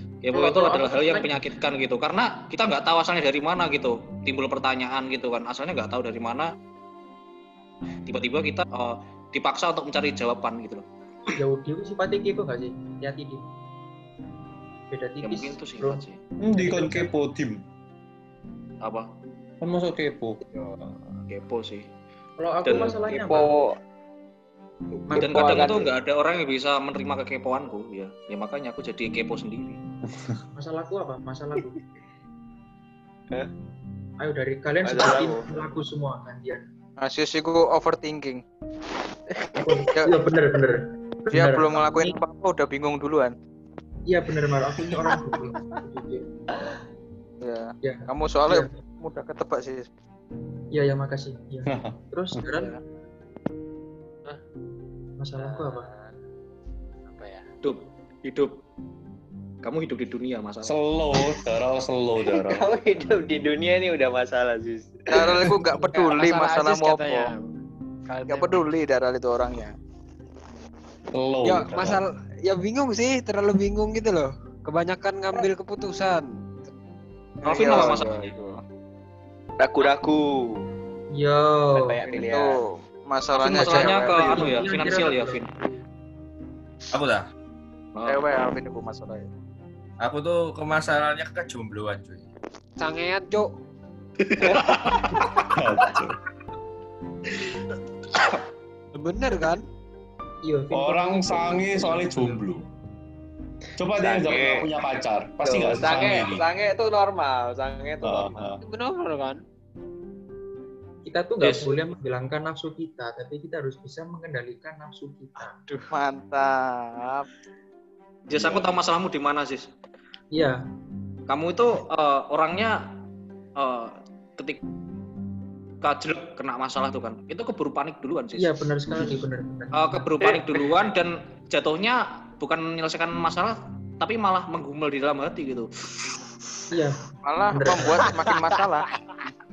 Kepo Kalau- itu adalah hal yang menyakitkan gitu. Karena kita nggak tahu asalnya dari mana gitu. Timbul pertanyaan gitu kan. Asalnya nggak tahu dari mana. Tiba-tiba kita eh, dipaksa untuk mencari jawaban gitu loh. Ya dia itu sifatnya kepo nggak sih? Hati-hati. Beda Ya tipis. mungkin itu sih. bro. sih. Hmm, di kon kepo tim. Apa? Kan masuk kepo. Kepo sih. Kalau aku Dan masalahnya apa? Dan kadang itu nggak ada orang yang bisa menerima kekepoanku ya. Ya makanya aku jadi kepo sendiri. Masalahku apa? Masalahku. Hah? Ayo dari kalian sebutin masalahku semua gantian. Asis iku overthinking. Iya bener bener. Dia Bener. belum ngelakuin apa-apa udah bingung duluan. Iya bener Mar. Aku ini orang. Jujur. Ya. Ya. Kamu soalnya mudah ketebak sih. Iya ya makasih. Iya. Terus sekarang Hah? Masalahku apa? apa ya? Hidup, hidup. Kamu hidup di dunia masalah. Slow, darah slow darah. kamu hidup di dunia ini udah masalah sih Daral itu nggak peduli Nggak, masalah Aziz mau apa. Nggak emang- peduli Daral itu orangnya. Slow. Ya Darah. masalah ya bingung sih, terlalu bingung gitu loh. Kebanyakan ngambil keputusan. Alvin Iya, apa iya, masalahnya? itu. ragu-ragu Yo. banyak Itu masalahnya masalahnya ke anu ya, finansial ya, Vin. Aku dah. Oh. Cewek Alvin itu masalahnya. Aku tuh kemasalannya kejombloan cuy. Sangean, Cuk. Bener kan? Iya. Orang sange soalnya jomblo. Coba dia nggak punya pacar, pasti nggak sange sange itu normal sange itu Ah, normal ah. Bener kan? Kita tuh nggak Yes. boleh menghilangkan nafsu kita, tapi kita harus bisa mengendalikan nafsu kita. Mantap. Jess, aku tahu masalahmu di mana, Sis. Iya. Kamu itu eh, orangnya eh, ketika jelek kena masalah tuh kan, itu keburu panik duluan, Sis. Iya benar sekali benar benar. Eh, keburu panik duluan dan jatuhnya bukan menyelesaikan masalah, tapi malah menggumul di dalam hati gitu. Iya. Malah Bener. membuat semakin masalah.